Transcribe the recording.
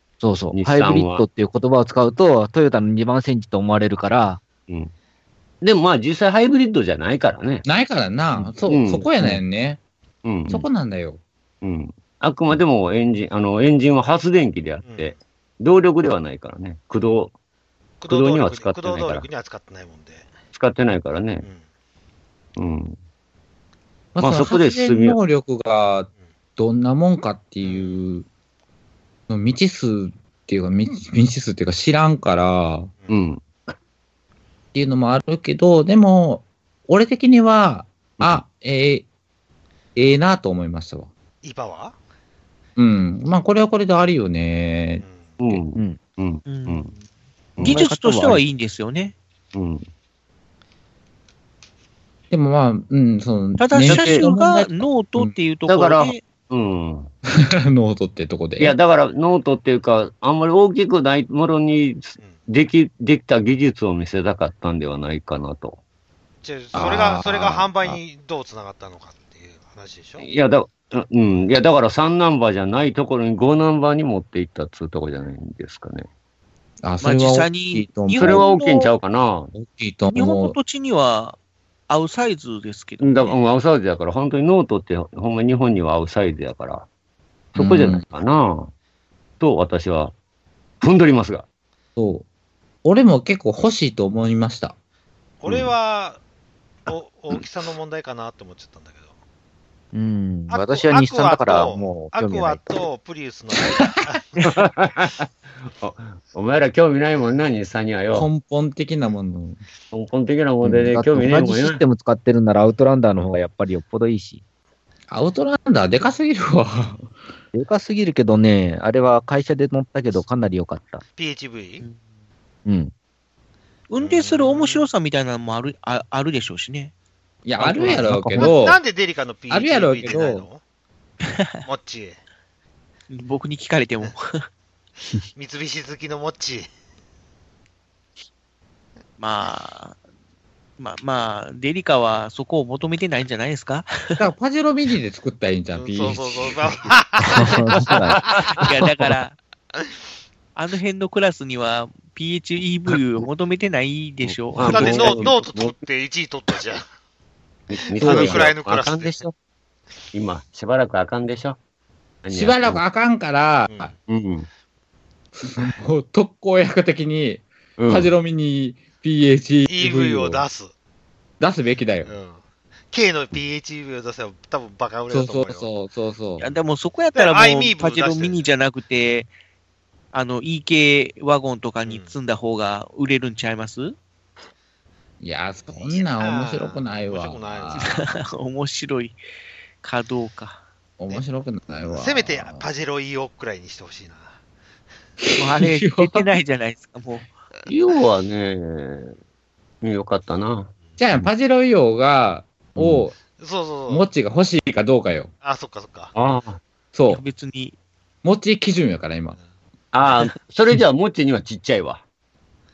そうそう。日ハ産イはブリッドっていう言葉を使うと、トヨタの2番センチと思われるから、でもまあ、実際ハイブリッドじゃないからね。ないからな。そ、うんそこやねんね。うん。そこなんだよ。うん。あくまでもエンジン、あの、エンジンは発電機であって、動力ではないからね。駆動、駆駆動には使ってないか駆ら動動力には使ってないもんで。使ってないからねう。んうん。ままあのそこで進発み電能力がどんなもんかっていう、未知数っていうか、未未知数っていうか知らんからっうん。ていうのもあるけど、でも、俺的には、あ、ええええなと思いましたわ。いいパワうん。まあ、これはこれであるよーね。う。うんん。うん。ううんん。技術としてはいいんですよね。うん。でもまあ、うん、その、ただ、年車齢種の問が題ノートっていうとこだからろで、うん。ノートってとこで。いや、だから、ノートっていうか、あんまり大きくないものに、うんうんでき、できた技術を見せたかったんではないかなと。じゃあそれがあーそれが販売にどうつながったのかっていう話でしょ。いや、だ、うん。いや、だから3ナンバーじゃないところに5ナンバーに持っていったっつうとこじゃないんですかね。あ、そまあれは実大際きいにと思う。日そ本れのは大きいんちゃうかな。大きいと日本思のう。土地には合うサイズですけどね、だから、うん合うサイズだから、本当にノートって、ほんま日本には合うサイズやから、そこじゃないかな、と私は踏んどりますが。そう。俺も結構欲しいと思いました。俺は、お大きさの問題かなって思っちゃったんだけど。うん。アク私は日産だから、もうア興味クはなアい。とプリウスの。お前ら興味ないもんな、日産にはよ。根本的なもの。根本的な問題うんだでって興味ない同もんじシよス。テム使ってるんならアウトランダーの方がやっぱりよっぽどいいし。アウトランダーでかすぎるわ。 でかすぎるけどね、あれは会社で乗ったけどかなり良かった。 PHV? うん。運転する面白さみたいなのもあるああるでしょうしね。いや、あるやろうけなど、なんでデリカの PHV あるやろうけ出どないのモッチ僕に聞かれ ても。ー。三菱好きのモッチー。まあ、まあ、まあ、デリカはそこを求めてないんじゃないですか だからパジェロミニで作ったらいいんじゃん、うん PH そうそうそいう。や、だから、あの辺のクラスには PHEV を求めてないでしょあだってノもうノート取って1位取ったじゃん。三あの菱くらいのクラあかスんでで。しょ。今、しばらくあかんでしょ。しばらくあかんから、うん。もう特効薬的に、うん。パジェロミニ EV PHEV をを出す。出すべきだよう。ん。K の PHEV を出せば多分バカ売れそうだとそ思ううよ。そうそうそいうや、。でもそこやったらもだから iMeeV う、パジェロミニじゃなくて、あの、EK ワゴンとかに積んだ方が売れるんちゃいます、 いや、そんなん面白くない面白くないわ。面白いかどうか。面白くないわ。せめてパジェロ EO くらいにしてほしいな。もうあれ、出てないじゃないですか、もう。要はね、よかったな。じゃあ、パジェロイオが、を、そうそうそうモ。ッチが欲しいかどうかよ。あ、そっかそっか。ああ。そう。別に、モッチ基準やから、今。ああ、それじゃあ、もっちにはちっちゃいわ。